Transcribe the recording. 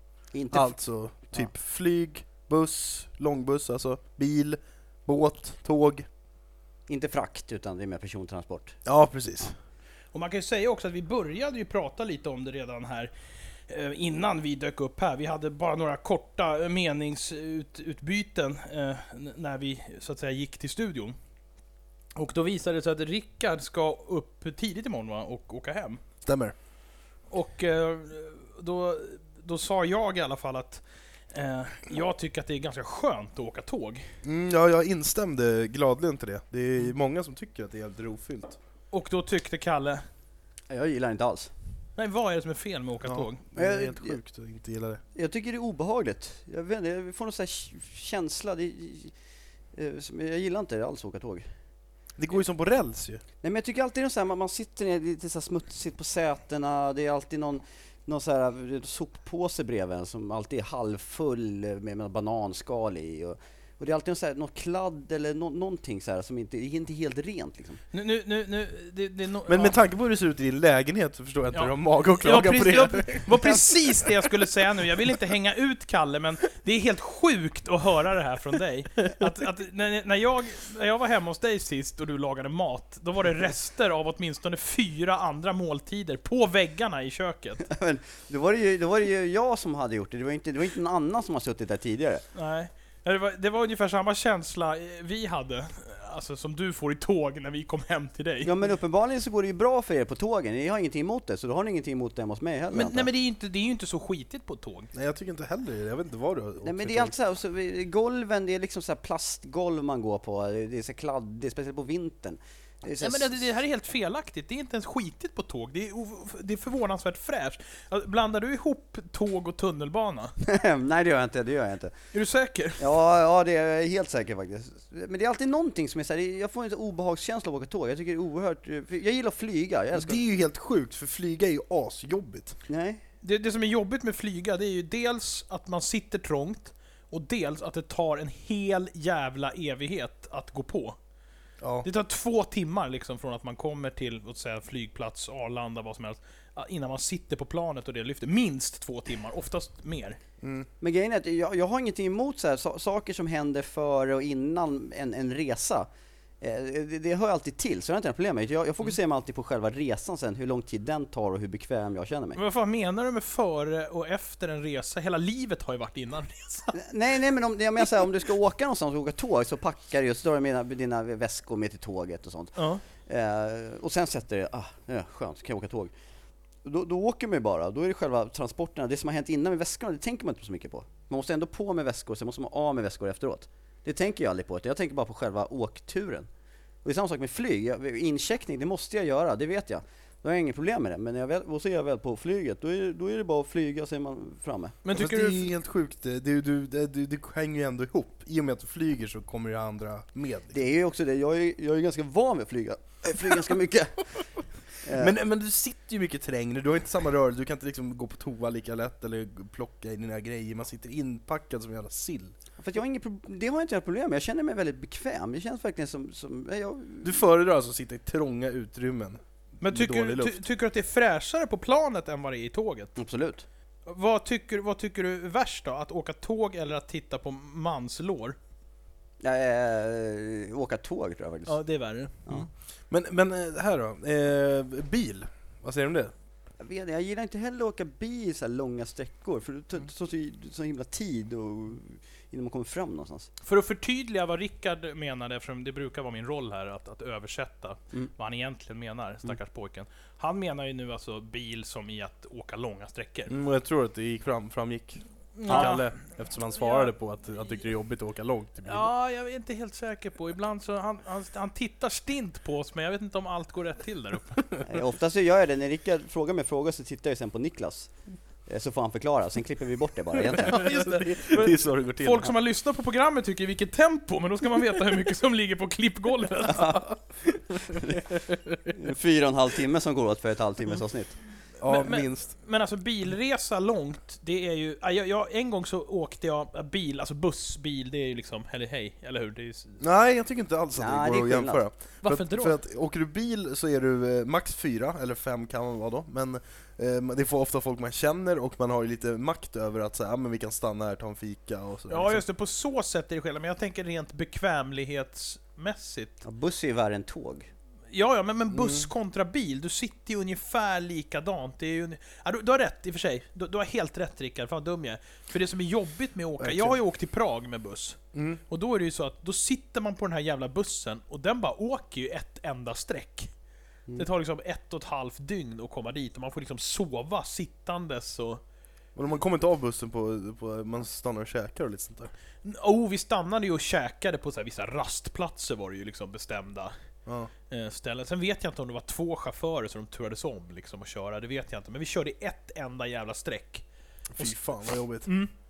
Inte Alltså typ flyg, buss, långbuss, alltså bil, båt, tåg. Inte frakt, utan det är mer persontransport. Ja, precis. Och man kan ju säga också att vi började ju prata lite om det redan här eh, innan vi dök upp här. Vi hade bara några korta eh, meningsutbyten eh, n- när vi så att säga gick till studion. Och då visade det sig att Rickard ska upp tidigt imorgon va? och åka hem. Stämmer. Och eh, då, då sa jag i alla fall att eh, jag tycker att det är ganska skönt att åka tåg. Mm, ja, jag instämde gladeligen till det. Det är många som tycker att det är helt rofyllt. Och då tyckte Kalle, Jag gillar inte alls. nej vad är det som är fel med att åka Ja. tåg? Det är Eh, helt sjukt att inte gilla det. Jag tycker det är obehagligt. Jag, vet inte, jag får någon sån här k- känsla. Det, eh, som- jag gillar inte alls att åka tåg. Det går ju som på räls ju. Nej men jag tycker alltid det är så här, man, man sitter ner lite så här smutsigt på sätena, det är alltid någon, någon så här eh, soppåse bredvid en som alltid är halvfull med, med bananskal i. Och, Och det är alltid något, så här, något kladd eller nå- någonting så här som inte, det är inte helt rent liksom. Nu, nu, nu, nu, det, det är no- Men ja. med tanke på hur det ser ut i din lägenhet så förstår jag inte Ja. hur du har mage att Ja, klaga precis, på det var, det. var precis det jag skulle säga nu. Jag vill inte hänga ut Kalle, men det är helt sjukt att höra det här från dig. Att, att när, när, jag, när jag var hemma hos dig sist och du lagade mat, då var det rester av åtminstone fyra andra måltider på väggarna i köket. Men då var det ju, då var det ju jag som hade gjort det, det var inte, det var inte någon annan som har suttit där tidigare. Nej. Ja, Det var, det var ungefär samma känsla eh, vi hade, alltså som du får i tåg när vi kom hem till dig. Ja men uppenbarligen så går det ju bra för er på tågen, ni har ingenting emot det, så då har ni ingenting emot det hemma hos mig heller Men, antar nej, jag. men det är ju inte, det är ju inte så skitigt på ett tåg. Nej, jag tycker inte heller det. Jag vet inte vad du har Nej åkt men för det är alltid så här, och så, vi- golven, det är liksom så här plastgolv man går på, det är så här kladdigt, speciellt på vintern. Det är så Nej, här men det, det här är helt felaktigt. Det är inte ens skitigt på tåg. Det är, o- det är förvånansvärt fräscht. Alltså, Blandar du ihop tåg och tunnelbana? Nej det gör jag inte, det gör jag inte. Är du säker? Ja, ja det är jag helt säker faktiskt. Men det är alltid någonting som är såhär, jag får en sån obehagskänsla av att åka tåg. Jag tycker det är oerhört, eh, för jag gillar att flyga, jag tåg. älskar Det är ju helt sjukt, för flyga är ju asjobbigt. Nej. Det, det som är jobbigt med flyga, det är ju dels att man sitter trångt, och dels att det tar en hel jävla evighet att gå på. Ja. Det tar två timmar liksom från att man kommer till, låt säga flygplats, Arlanda, vad som helst, innan man sitter på planet och det lyfter. Minst två timmar, oftast mer. Mm. Men grejen är att jag, jag har ingenting emot så här, sa- saker som händer före och innan en, en resa. Eh, Det, det hör jag alltid till, så jag har inte några problem med det. Jag, jag fokuserar mig alltid på själva resan sen, hur lång tid den tar och hur bekväm jag känner mig. Men vad fan menar du med före och efter en resa? Hela livet har ju varit innan resan. Nej, nej men om, jag menar så här, om du ska åka någonstans och åka tåg så packar du, så drar du med dina väskor med till tåget och sånt. Ja. Eh, och sen sätter det, ah, ja, skönt, kan jag åka tåg. Då, då åker man ju bara, då är det själva transporterna, det som har hänt innan med väskorna, det tänker man inte så mycket på. Man måste ändå på med väskor, sen måste man av med väskor efteråt. Det tänker jag aldrig på, utan jag tänker bara på själva åkturen. Och det är samma sak med flyg, Jag- incheckning, det måste jag göra, det vet jag. Då har jag inget problem med det, men när jag väl, och så är jag väl på flyget, då är, då är det bara att flyga så är man framme. Men Fast tycker det är du... ju helt sjukt, det, det, du- det, det, det hänger ju ändå ihop. I och med att du flyger så kommer ju andra med. Det är ju också det, jag är, jag är ganska van vid att flyga. Jag flyger ganska mycket. Eh, Men, men du sitter ju mycket trängre, du har inte samma rörelse, du kan inte liksom gå på toa lika lätt eller plocka i dina grejer, man sitter inpackad som en jävla sill. För att jag har inget pro- det har jag inte några problem med, jag känner mig väldigt bekväm. Det känns verkligen som, som nej, jag, Du föredrar alltså att sitta i trånga utrymmen? Men med tycker, dålig du- luft. ty, tycker du att det är fräschare på planet än vad det är i tåget? Absolut. Vad tycker, vad tycker du är värst då? Att åka tåg eller att titta på manslår? Äh, åka tåg tror jag faktiskt. Ja, det är värre. Ja. Men, men eh, här då, eh, bil? Vad säger du om det? Jag, vet, inte, jag gillar inte heller att åka bil så här långa sträckor, för det Mm. tar så, så, så himla tid och, innan man kommer fram någonstans. För att förtydliga vad Rickard menade, eftersom det brukar vara min roll här att, att översätta Mm. vad han egentligen menar, stackars pojken. Han menar ju nu alltså bil som i att åka långa sträckor. Mm, och jag tror att det gick fram, framgick till Ja. Kalle, eftersom han svarade på att han tyckte det är jobbigt att åka långt i bil. Ja, jag är inte helt säker på. Ibland så han, han, han tittar stint på oss, men jag vet inte om allt går rätt till där uppe. Eh, Oftast så gör jag det, när Rickard frågar mig frågor så tittar jag sen på Niklas. Eh, Så får han förklara, sen klipper vi bort det bara egentligen. Det är så det går till. Folk som har lyssnat på programmet tycker i vilket tempo, men då ska man veta hur mycket som ligger på klippgolvet. Fyra och en halv timme som går åt för ett halvtimmes Mm. avsnitt. Ja, Men- men- minst. Men alltså bilresa långt, det är ju... ja, Jag, jag, en gång så åkte jag bil, alltså bussbil, det är ju liksom hej hej, eller hur? Det är ju, s- Nej, jag tycker inte alls att Nej, det går det är att skillnad. jämföra. varför för att, inte då? För att åker du bil så är du eh, max fyra, eller fem kan man vara då, men eh, det får ofta folk man känner och man har ju lite makt över att säga ah, men vi kan stanna här, ta en fika och liksom." sådär. ja, just det, på så sätt är det skillnad, men jag tänker rent bekvämlighetsmässigt. Ja, buss är ju värre än tåg. Ja, ja, men, Mm. men buss kontra bil, du sitter ju ungefär likadant. Det är ju, uni- ja, du, du har rätt i och för sig. Du, du har helt rätt Rickard, fan vad dum jag är. För det som är jobbigt med att åka, jag Verkligen. har ju åkt till Prag med buss. Mm. Och då är det ju så att då sitter man på den här jävla bussen och den bara åker ju ett enda streck. Det tar liksom ett och ett halvt dygn att komma dit och man får liksom sova sittandes och... Och man kommer inte av bussen på, på man stannar och käkar och lite sånt där. Oh, vi stannade ju och käkade på så här vissa rastplatser var det ju liksom bestämda. Ja. eh, ställen. Sen vet jag inte om det var två chaufförer som de turades om liksom att köra, det vet jag inte. Men vi körde i ett enda jävla streck. Fy fan vad jobbigt. Mm.